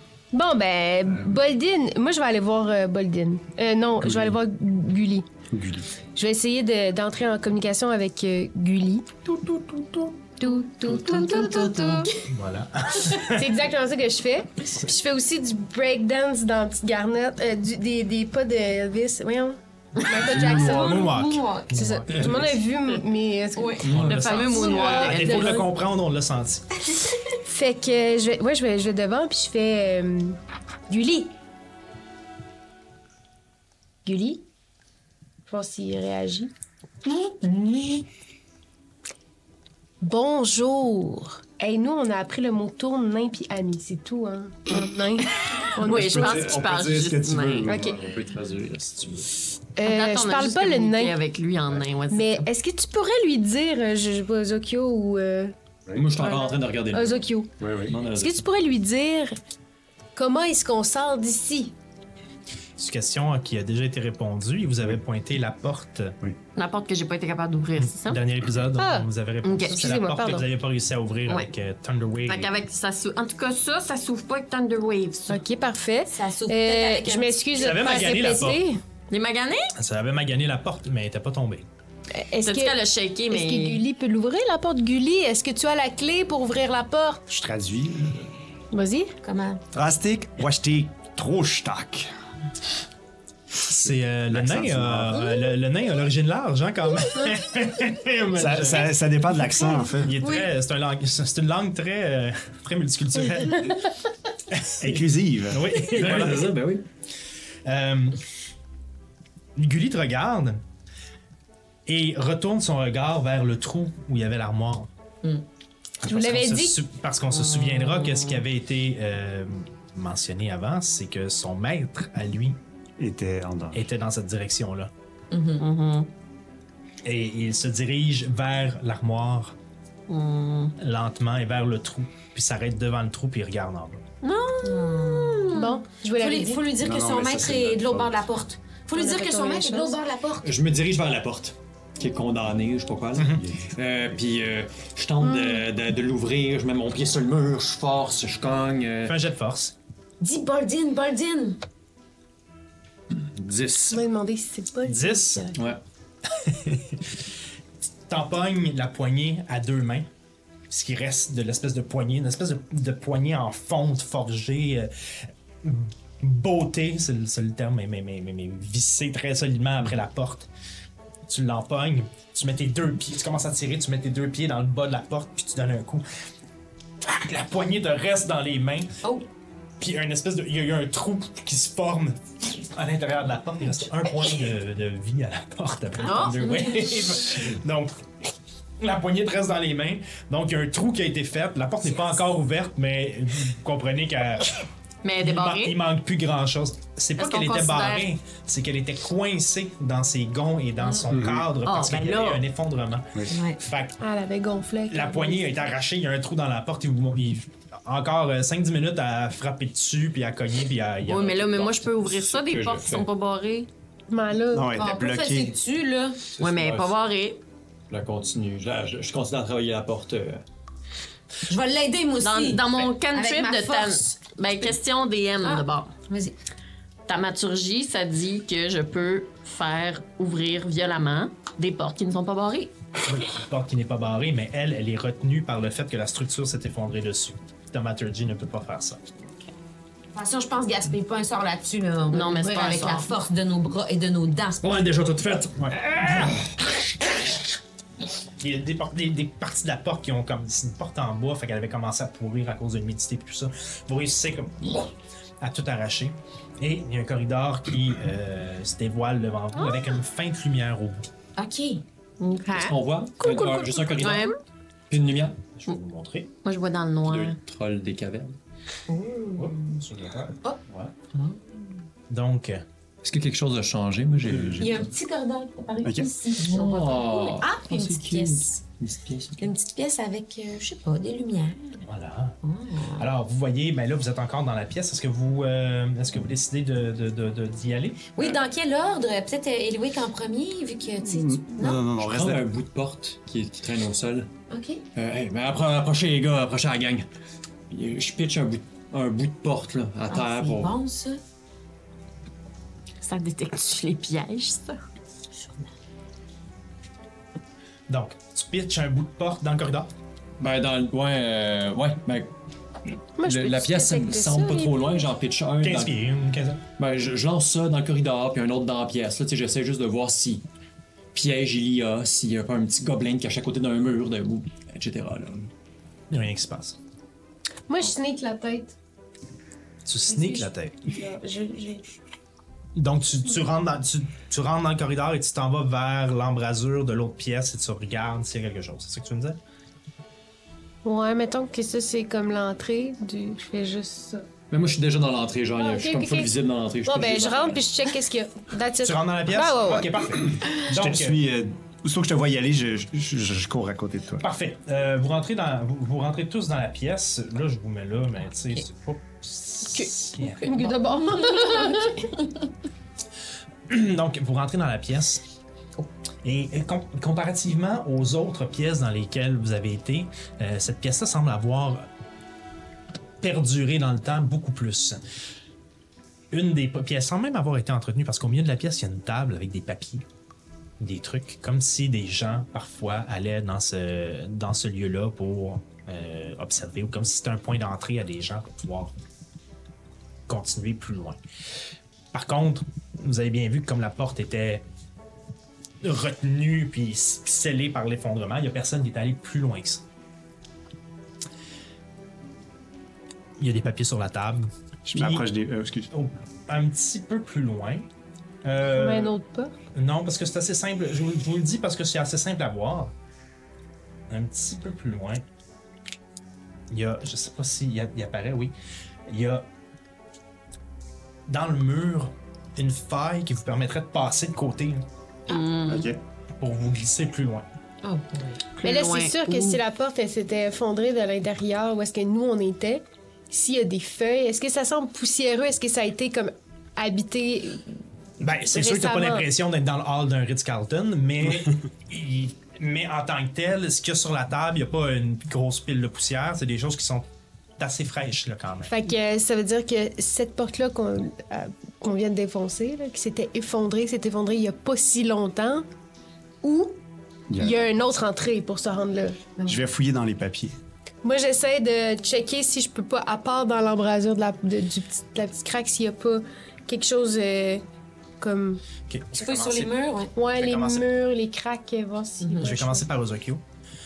Bon, ben, Boldin. Moi, je vais aller voir euh, Boldin. Euh, non, je vais aller voir Gulli. Gulli. Je vais essayer de- d'entrer en communication avec euh, Gulli. Tout, tout, tout, tout, tout, tout. Voilà. C'est exactement ça que je fais. Puis je fais aussi du breakdance dans Petite Garnette, euh, du- des, des pas de Elvis. Voyons. Michael Jackson. Moonwalk. C'est ça. Tout le monde a vu m- mes. On Le l'a fameux senti. moonwalk. À défaut de Ah, le comprendre, on l'a senti. Fait que je vais, ouais, je vais, je vais devant, puis je fais. euh, Gulli. Gulli. Je pense s'il réagit. Bonjour. Hey, nous, on a appris le mot tourne-nain puis ami, c'est tout, hein? Tourne-nain. On- Oui, je pense que tu on peut parles dire ce que Ah, juste tu veux. nain. Ok. On peut traduire là, si tu veux. Euh, Attends, on je a parle juste pas le communiqué nain. avec lui en nain, ouais, c'est Mais est-ce que tu pourrais lui dire, euh, je je sais pas, Ozokyo ou euh, Moi, je suis encore en train de regarder le Ozokyo, Non, non, est-ce que tu pourrais lui dire comment est-ce qu'on sort d'ici? C'est une question qui a déjà été répondue. Et vous avez pointé la porte. La porte que j'ai pas été capable d'ouvrir, c'est ça? Dernier épisode, Ah. on vous avez répondu. Ok, C'est la excusez-moi, porte que pardon. vous n'avez pas réussi à ouvrir Ouais. avec euh, Thunderwave. Fait qu'avec, ça s'ou- en tout cas, ça, ça s'ouvre pas avec Thunder Wave, ça. Ok, parfait. Ça s'ouvre peut-être Euh, avec je un m'excuse de Tu te l'avais faire magané, la répéter. Les maganés? Ça avait magané la porte, mais elle n'était pas tombée. Est-ce C'est que, qu'elle a est shaké, mais. que Gulli peut l'ouvrir, la porte? Gulli, est-ce que tu as la clé pour ouvrir la porte? Je traduis. Vas-y. petit- Comment? Drastic, washtik, trochtak. C'est euh, le, L'accent nain, du euh, Nord. le, le nain a l'origine large, hein, quand même. Ça, ça- ça dépend de l'accent, en fait. Il est très- c'est, un langue- c'est une langue très, euh, très multiculturelle. Inclusive. oui. voilà. c'est ça, ben oui. Euh, Gulli te regarde et retourne son regard vers le trou où il y avait l'armoire. Je vous Parce l'avais qu'on se dit. sou- parce qu'on se souviendra que ce qui avait été euh, mentionné avant, c'est que son maître, à lui, Était en dedans. était dans cette direction-là. Mm-hmm. Et il se dirige vers l'armoire lentement et vers le trou, puis s'arrête devant le trou puis il regarde en bas. Bon, je vous Hmm. Faut l'avais lui, dit. faut lui dire Non, que non, son mais ça, maître c'est est notre de l'autre faute. bord de la porte. Faut lui On a dire que son retourné maître les est de l'autre choses. bord de la porte. Je me dirige vers la porte, qui est condamnée, je sais pas quoi. là. Euh, puis euh, je tente de, de- de l'ouvrir, je mets mon pied sur le mur, je force, je cogne. euh, Fais un jet de force. Dis Boldin, Boldin. 10. Je vais demander si c'est pas... 10. Ouais. T'empoignes la poignée à deux mains. Ce qui reste de l'espèce de poignée, une espèce de, de poignée en fonte forgée, euh, beauté, c'est le, c'est le terme, mais, mais, mais, mais, mais vissée très solidement après la porte. Tu l'empognes, tu mets tes deux pieds, tu commences à tirer, tu mets tes deux pieds dans le bas de la porte, puis tu donnes un coup. Tac, La poignée te reste dans les mains. Oh. Puis un espèce de. Il y a eu un trou qui se forme à l'intérieur de la porte. Il reste un point de, de vie à la porte après Ah! Thunder Wave. Donc, la poignée te reste dans les mains. Donc, il y a un trou qui a été fait. La porte n'est pas encore ouverte, mais vous comprenez qu'elle. Mais Il, man- il débarré. manque plus grand chose. C'est pas Est-ce qu'elle qu'on était considère- barrée, c'est qu'elle était coincée dans ses gonds et dans son cadre parce ben qu'il y avait là. un effondrement. Ouais. Fait que Ah, elle avait gonflé. la poignée a été arrachée, il y a un trou dans la porte. Et vous, il- encore euh, 5-10 minutes à frapper dessus, puis à cogner, puis à. il y a- Oui, mais là, mais moi, je peux ouvrir ça, que des je portes qui fais. sont pas barrées. Mais là, Non, elle Bon, était on peut faire ses bloquée. dessus, là. Oui, mais Ouais, pas c'est- barrées. Je la continue. Je, la- je- je continue à travailler la porte. euh. Je vais l'aider, moi Dans, aussi. dans mon Avec cantrip ma de ta... force. Ben, question DM Ah. d'abord. Vas-y. Thaumaturgie, ça dit que je peux faire ouvrir violemment des portes qui ne sont pas barrées. Oui, une porte qui n'est pas barrée, mais elle, elle est retenue par le fait que la structure s'est effondrée dessus. Thaumaturgy ne peut pas faire ça. De toute façon, je pense gaspille pas un sort là-dessus. Là. On va Non, mais c'est l'ouvrir pas un Avec sort. la force de nos bras et de nos dents. C'est pas- Ouais, déjà toute faite. Il y a des, por- des- des parties de la porte qui ont comme. C'est une porte en bois, fait qu'elle avait commencé à pourrir à cause de l'humidité et tout ça. Vous réussissez comme. à tout arracher. Et il y a un corridor qui euh, se dévoile devant vous avec une feinte lumière au bout. OK. OK. On voit un- un- juste un corridor, Ouais. puis une lumière. Je vais vous montrer. Moi, je vois dans le noir. Le troll des cavernes. Oups, sur le côté. Ouais. Donc, euh, Est-ce que quelque chose a changé? Moi, j'ai. j'ai- Il y a un petit cordon qui est apparu Ok. ici. On va pas trop, mais- Ah, puis une c'est petite cute. pièce. Une petite pièce. ok. Une petite pièce avec, euh, je sais pas, des lumières. voilà. Alors, vous voyez, ben là, vous êtes encore dans la pièce. Est-ce que vous, euh, est-ce que vous décidez de- de- de- de- d'y aller? Oui, dans quel ordre? Peut-être euh, Éloïc en premier, vu que, tu sais, tu- Non, Ah, Non? non, non, on Je reste prends là. un bout de porte qui, qui traîne au sol. OK. Euh, hey, mais appro- approchez les gars, approchez la gang. Puis, euh, Je pitch un bout, de- un bout de porte là, à Ah, terre c'est pour. bon, ça. Ça détecte les pièges, ça? Donc, tu pitches un bout de porte dans le corridor. Ben dans le. Ouais, euh, ouais, ben. Moi, je le- peux la te pièce elle me détecter semble ça, pas les trop loin, j'en pitch un. 15 dans- pieds, une quinzaine. Ben, je, je lance ça dans le corridor, puis un autre dans la pièce. Là, tu sais, j'essaie juste de voir si piège il y a, s'il y a pas un petit gobelin caché à côté d'un mur, de, ou, etc. Là. Il n'y a rien qui se passe. Moi, je sneak la tête. Tu sneaks la tête. Je, je- Donc, tu, tu rentres dans, tu, tu rentres dans le corridor et tu t'en vas vers l'embrasure de l'autre pièce et tu regardes s'il y a quelque chose. C'est ça que tu me disais? Ouais, mettons que ça, c'est comme l'entrée du... Je fais juste ça. Mais moi, je suis déjà dans l'entrée, genre, Ah, je ok, suis comme ok, full ok. visible dans l'entrée. Bon, pas ben, obligé je de faire rentre puis je check qu'est-ce qu'il y a. That's it. Tu rentres dans la pièce? Ben, ouais, ouais. Ok, parfait. Je te Donc, euh, suis. euh, aussitôt que je te vois y aller, je, je- je- je cours à côté de toi. parfait. Euh, vous, rentrez dans, vous, vous rentrez tous dans la pièce. Là, je vous mets là, mais tu sais, c'est pas Sixième. D'abord. Donc, vous rentrez dans la pièce. Et et com- comparativement aux autres pièces dans lesquelles vous avez été, euh, cette pièce-là semble avoir perduré dans le temps beaucoup plus. Une des pi- pièces, sans même avoir été entretenue, parce qu'au milieu de la pièce, il y a une table avec des papiers, des trucs, comme si des gens, parfois, allaient dans ce, dans ce lieu-là pour euh, observer, ou comme si c'était un point d'entrée à des gens pour pouvoir continuer plus loin. Par contre, vous avez bien vu que comme la porte était retenue puis s- scellée par l'effondrement, il n'y a personne qui est allé plus loin que ça. Il y a des papiers sur la table. Je m'approche des. euh, excuse. Oh, un petit peu plus loin. Euh, Mais un autre pas. non, parce que c'est assez simple. Je vous, je vous le dis parce que c'est assez simple à voir. Un petit peu plus loin. Il y a. Je sais pas s'il y a- il apparaît, oui. Il y a. Dans le mur, une faille qui vous permettrait de passer de côté là, Mm. Ok. pour vous glisser plus loin. Oh, Mais là, loin. c'est sûr que Ouh. si la porte elle s'était effondrée de l'intérieur, où est-ce que nous on était, s'il y a des feuilles, est-ce que ça semble poussiéreux? Est-ce que ça a été comme habité? Ben, c'est sûr que t'as pas Récemment. l'impression d'être dans le hall d'un Ritz-Carlton, mais, il- mais en tant que tel, ce qu'il y a sur la table, il n'y a pas une grosse pile de poussière. C'est des choses qui sont assez fraîches, là, quand même. Fait que euh, ça veut dire que cette porte-là qu'on euh, qu'on vient de défoncer, là, qui s'était effondrée, s'est effondrée il y a pas si longtemps, ou il y a une autre entrée pour se rendre là. Je vais fouiller dans les papiers. Moi, j'essaie de checker si je peux pas, à part dans l'embrasure de la, de, du petit- de la petite craque, s'il y a pas quelque chose euh, comme. Ok, on Tu va fouilles sur commencer. les murs, ouais. Ouais, vais les commencer. murs, les craques, euh, voir si. Mhm. Je vais commencer par Ozokyo.